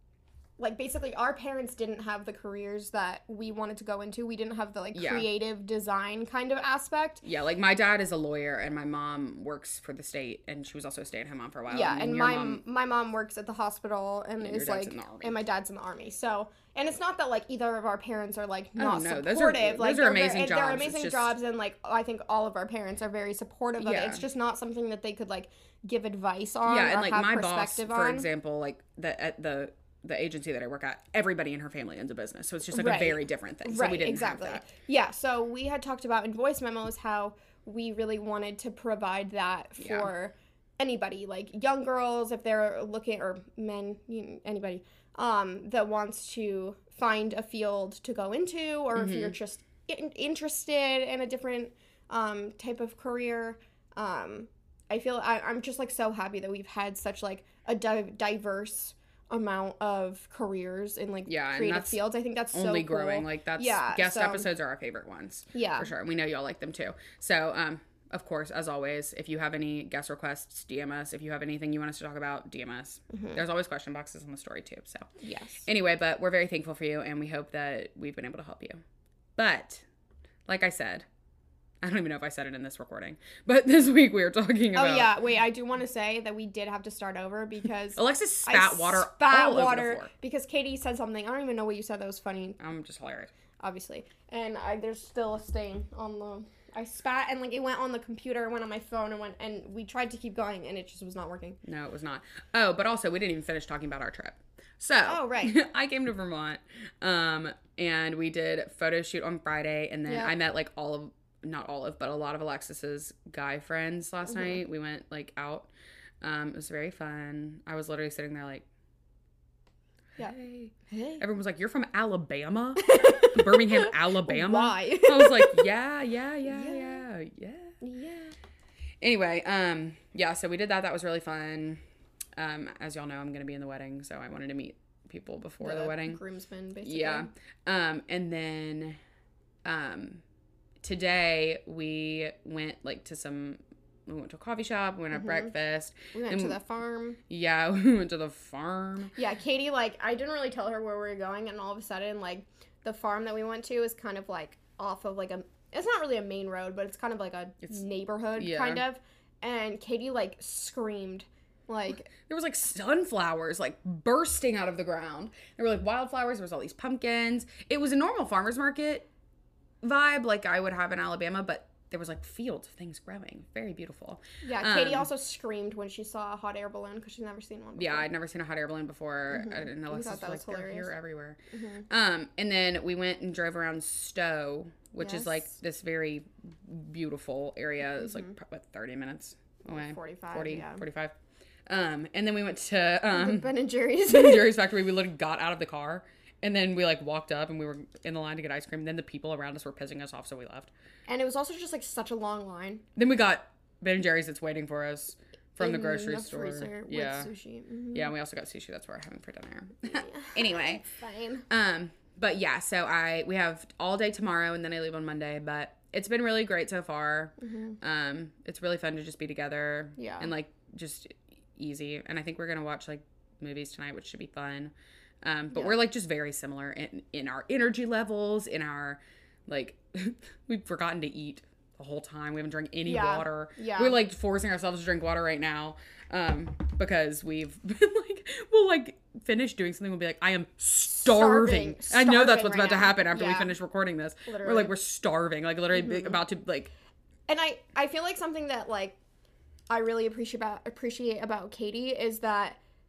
like, basically our parents didn't have the careers that we wanted to go into. We didn't have the like Yeah. creative design kind of aspect. Yeah, like my dad is a lawyer, and my mom works for the state, and she was also a stay-at-home mom for a while. Yeah, and your my mom- my mom works at the hospital and your is like, in the army. and my dad's in the army. So, and it's not that like either of our parents are like oh, not no, supportive. those are- like those are they're amazing They're jobs. It's amazing just- jobs, and like I think all of our parents are very supportive of it. It's just not something that they could like give advice on. yeah, or and like have my boss, perspective for example, like the at the the agency that I work at, everybody in her family owns a business, so it's just like Right. a very different thing. So right, we didn't exactly. have that. Yeah, so we had talked about in voice memos how we really wanted to provide that Yeah. for anybody, like young girls if they're looking or men, anybody um, that wants to find a field to go into, or if Mm-hmm. you're just in- interested in a different um, type of career. Um, I feel I, I'm just like so happy that we've had such like a di- diverse amount of careers in like Yeah, creative fields. I think that's only so cool. growing. Like that's Yeah, guest so- episodes are our favorite ones. Yeah. for sure. And We know y'all like them too. So, um, of course, as always, if you have any guest requests, DM us. If you have anything you want us to talk about, DM us. Mm-hmm. There's always question boxes on the story too. So, Yes. anyway, but we're very thankful for you, and we hope that we've been able to help you. But, like I said, I don't even know if I said it in this recording, but this week we were talking about. Oh yeah, wait. I do want to say that we did have to start over because Alexis I spat water spat all water over the floor. because Katie said something. I don't even know what you said that was funny, I'm just hilarious. obviously. And I, there's still a stain on the. I spat and like it went on the computer, went on my phone, and went and we tried to keep going and it just was not working. No, it was not. Oh, but also we didn't even finish talking about our trip. So, Oh, right. I came to Vermont, um, and we did photo shoot on Friday, and then Yeah. I met like all of, not all of, but a lot of Alexis's guy friends last Mm-hmm. night. We went like out. Um, it was very fun. I was literally sitting there like, Yeah. hey. Hey. Everyone was like, "You're from Alabama, Birmingham, Alabama." Why? I was like, "Yeah, yeah, yeah, yeah, yeah." Yeah. anyway um yeah so we did that that was really fun um as y'all know i'm gonna be in the wedding so i wanted to meet people before the, wedding Groomsmen, basically. yeah um and then um today we went like to some we went to a coffee shop we went to mm-hmm. breakfast We went and to the farm. yeah we went to the farm Yeah, Katie, like, I didn't really tell her where we were going, and all of a sudden, like, the farm that we went to is kind of like off of like a. It's not really a main road, but it's kind of like a neighborhood, yeah. kind of. and Katie like screamed, like There was like sunflowers like bursting out of the ground. There were like wildflowers. There was all these pumpkins. It was a normal farmers market vibe like I would have in Alabama, but there was like fields of things growing. Very beautiful. yeah. Katie Um, also screamed when she saw a hot air balloon because she's never seen one. Before. Yeah, I'd never seen a hot air balloon before. And Alexis thought that was like, they're here everywhere. Um, and then we went and drove around Stowe, which is like this very beautiful area. It's like what, 30 minutes away. 45, 40, yeah. 45. Um, and then we went to um, Ben and Jerry's. Ben and Jerry's factory. We literally got out of the car. And then we like walked up and we were in the line to get ice cream. Then the people around us were pissing us off, so we left. and it was also just like such a long line Then we got Ben and Jerry's that's waiting for us from the grocery the store. yeah. with sushi. Mhm. Yeah, and we also got sushi. That's what we're having for dinner. anyway, Fine. um, but yeah, so I we have all day tomorrow, and then I leave on Monday. But it's been really great so far. Um, it's really fun to just be together. Mm-hmm. Yeah. and like just easy. And I think we're gonna watch like movies tonight, which should be fun. Um, but we're like just very similar in in our energy levels, in our like we've forgotten to eat the whole time. We haven't drank any Yeah. water. Yeah. We're like forcing ourselves to drink water right now. Um, because we've been like we'll like finish doing something, we'll be like, I am starving. Starving. I know that's what's right about to happen after we finish recording this. We're Mm-hmm. like we're starving. Like literally be- about to like and I I feel like something that like I really appreciate about appreciate about Katie is that